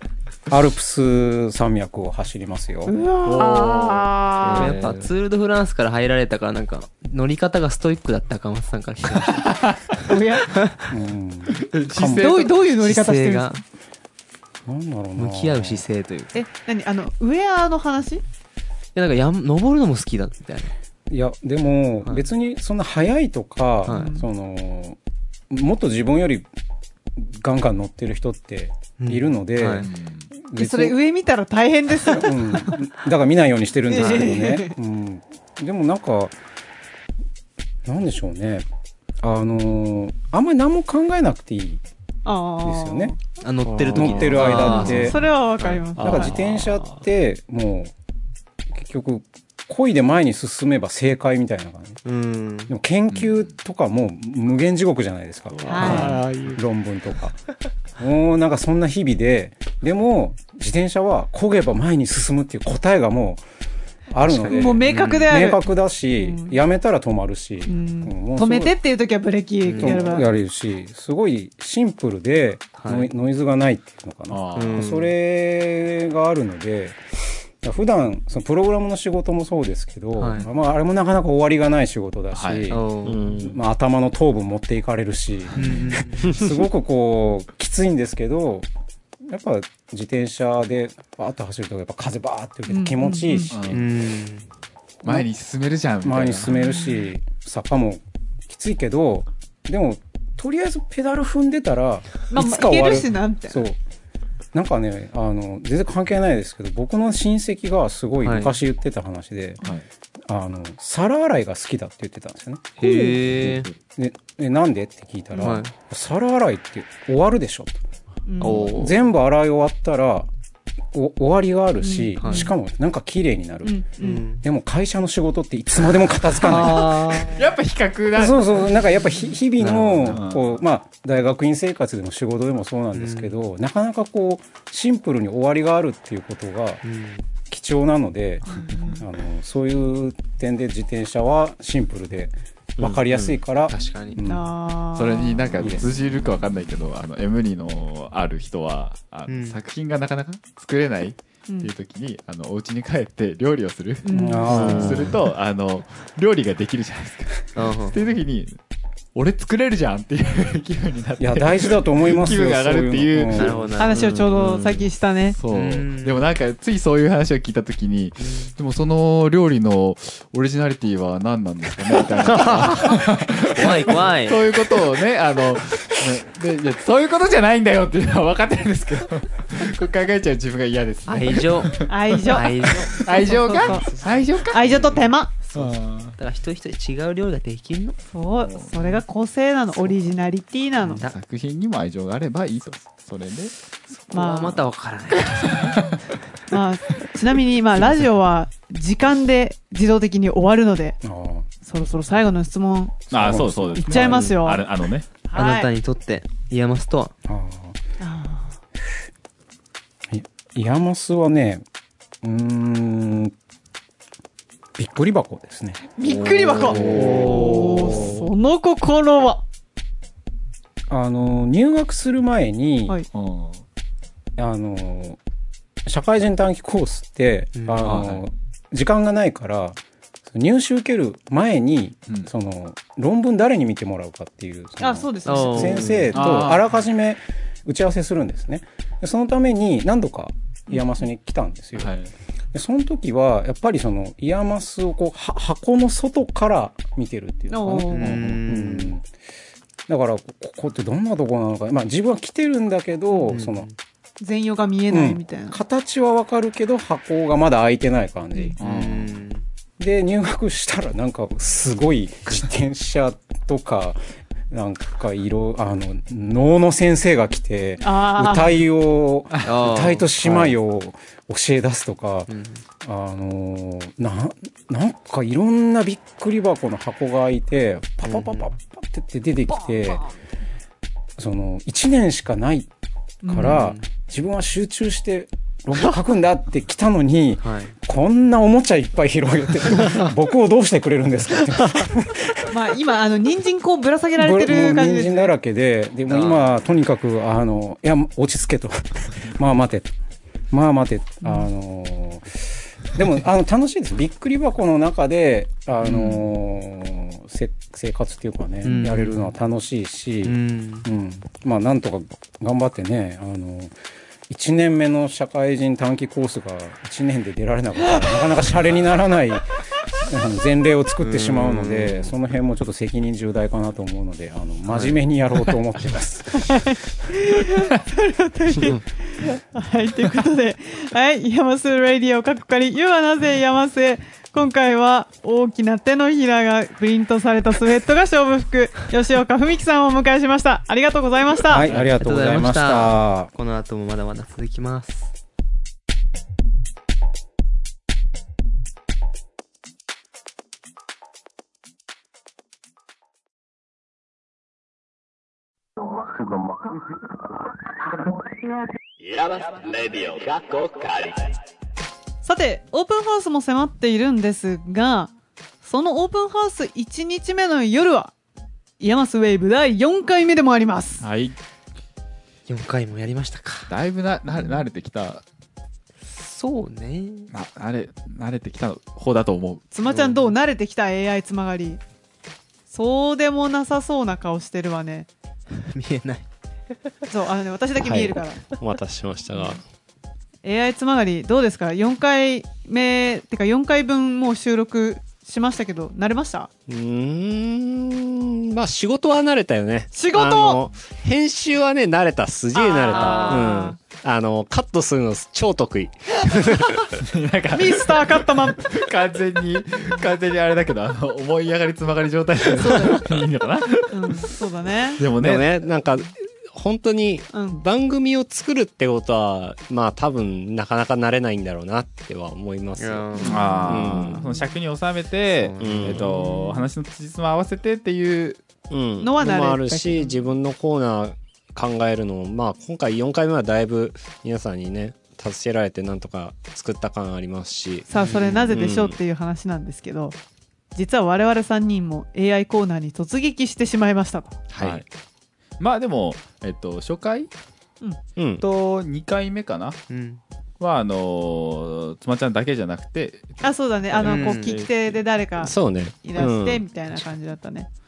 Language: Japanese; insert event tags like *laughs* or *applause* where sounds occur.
アルプス山脈を走りますよ。うわやっぱツール・ド・フランスから入られたからなんか、乗り方がストイックだった赤松さんから聞きま *laughs* した。ーおやうん。姿勢どういとうどういう乗り方してるんです姿か勢なんだろうがな。向き合う姿勢というか。え何あのウェアの話いやなんかやん、登るのも好きだみたいな。いや、でもはい別にそんな速いとか、はいその、もっと自分よりガンガン乗ってる人っているので、うんはい別にそれ上見たら大変 *laughs* ですようん、だから見ないようにしてるんですけ *laughs* どね、うん、でもなんかなんでしょうねあのーあんまり何も考えなくていいああですよねあ、乗ってる時乗ってる間っあーてそれはわかりますだから自転車ってもう結局恋で前に進めば正解みたいな感じそううん。でも研究とかも無限地獄じゃないですか、はああいう。論文とかもうなんかそんな日々ででも自転車は焦げば前に進むっていう答えがもうあるのでいもう明確であ明る確だし、うんやめたら止まるし、ううんん止めてっていう時はブレーキもうすごいやればやれるしすごいシンプルでノイ,、はいノイズがないっていうのかなあうーんそれがあるのでから普段そのプログラムの仕事もそうですけど、はいまあ、あれもなかなか終わりがない仕事だし、はいおううんまあ、頭の頭部持っていかれるし、すごくこうきついんですけどやっぱ自転車でバーッと走るとやっぱ風バーッて受けて気持ちいいし、うんうん前に進めるじゃんみたいな前に進めるし坂もきついけどでもとりあえずペダル踏んでたらまあいつか終いわけるるしなみたいなそうなんかねあの全然関係ないですけど僕の親戚がすごい昔言ってた話で、はいあの皿洗いが好きだって言ってたんですよねへえででなんでって聞いたら、はい皿洗いって終わるでしょとうんおう全部洗い終わったらお終わりがあるし、うんはいしかもなんか綺麗になる、うんううんんでも会社の仕事っていつまでも片付かない *laughs* あやっぱ比較だそうそうなんかやっぱひ日なるほ々どのこう、まあ、大学院生活でも仕事でもそうなんですけど、なかなかこうシンプルに終わりがあるっていうことがーうん貴重なので、あのそういう点で自転車はシンプルで分かりやすいから、確かにうんあーそれになんかいいです通じるかわかんないけどあのエムリのある人はあの、うん作品がなかなか作れないっていう時に、あのお家に帰って料理をする、うんあー *laughs* するとあの料理ができるじゃないですかあーっていう時に俺作れるじゃんっていう気分になっていや大事だと思いますよ気分が上がるっていうそなるのほどなるほ話をちょうど最近したね。そううんでもなんかついそういう話を聞いた時にでもその料理のオリジナリティは何なんですかねみたいなど怖い怖 *laughs* いそういうことをねあのねでいやそういうことじゃないんだよっていうのは分かってるんですけど *laughs* こう考えちゃう自分が嫌です、ね、愛情愛情。 *laughs* 愛情だ愛情そうかそう愛情か愛情と手間。から一人一人違う料理ができるのそう、それが個性なの、オリジナリティなの。だ作品にも愛情があればいいとそれでままあまあ、たわからないまあ、ちなみに今、ラジオは時間で自動的に終わるので、うんあそろそろ最後の質問、あそうそういっちゃいますよ。あれあのねはあいなたにとってイヤマスとはーああーいイヤマスはねうーんびっくり箱ですねーびっくり箱おーその心は。あの入学する前に、はいうんあの社会人短期コースって、うんあの時間がないから入試受ける前に、うんその論文誰に見てもらうかっていうそのあ、そうですね。おー先生とあらかじめ打ち合わせするんですね。でそのために何度かイヤマスに来たんですよ。はいでその時はやっぱりそのイヤマスをこうは箱の外から見てるっていうのかな。おーうんだからこここってどんなとこなのか、まあ、自分は来てるんだけど、うんその全容が見えないみたいな。形はわかるけど箱がまだ開いてない感じ、ううんんで入学したらなんかすごい自転車とかなんか色あの能の先生が来てああ、歌いをあー歌いと姉妹を教え出すとか、うんあのーななんかいろんなびっくり箱の箱が開いてパパパパパって出てきてその1年しかないから、うん自分は集中して論文書くんだって来たのにはいこんなおもちゃいっぱい広げて僕をどうしてくれるんですかってまあ今、あの、人参こうぶら下げられもうてる感じ人です参。だらけででも今とにかくあのいや落ち着けと *laughs* まあ待てとまあ待てとあのでもあの楽しいですびっくり箱の中であの、せ生活っていうかね、うんやれるのは楽しいし、うんうん、まあなんとか頑張ってねあの1年目の社会人短期コースが1年で出られなかったらなかなかシャレにならないあの前例を作ってしまうのでその辺もちょっと責任重大かなと思うのであの真面目にやろうと思ってます。はい、ということで、はい、山瀬ラディオ、かっこかり、ゆうはなぜ山瀬。今回は大きな手のひらがプリントされたスウェットが勝負服、吉岡文樹さんをお迎えしました。ありがとうございました。はい、ありがとうございありがとうございましたま。この後もまだまだ続きますさて、オープンハウスも迫っているんですが、そのオープンハウス1日目の夜は、山瀬ウェーブ第4回目でもあります。はい4回もやりましたかだいぶなな慣れてきたそうね。な慣れ慣れてきた方だと思う妻ちゃんどう慣れてきた AI つまがりそうでもなさそうな顔してるわね見えない。そうあのね私だけ見えるから、お待たせしましたが、 AI つまがりどうですか4回目てか4回分もう収録しましたけど慣れましたうーん、まあ仕事は慣れたよね。仕事あの編集はね、慣れた。すげえ慣れあた。うん。あの、カットするの超得意。 *laughs* なんかミスターカットマン完全に完全にあれだけどあの思い上がりつまがり状態でいいのかなうんそうだねでもでもねね、なんか、本当にうん番組を作るってことは、まあ多分なかなか慣れないんだろうなっては思いますよ。あーうんその尺に収めて、うんえっと話の辻褄合わせてっていううん。のは慣れのもあるだけし、自分のコーナー考えるのも、まあ今回4回目はだいぶ皆さんにね、助けられてなんとか作った感ありますし、さあそれなぜでしょうっていう話なんですけど、実は我々3人も AI コーナーに突撃してしまいましたとはい。はいまあでも、えっと、初回うん。と2回目かなうん。はあのー、妻ちゃんだけじゃなくてあそうだねあの、うんこう聞き手で誰かそうね。いらしてうんみたいな感じだったね、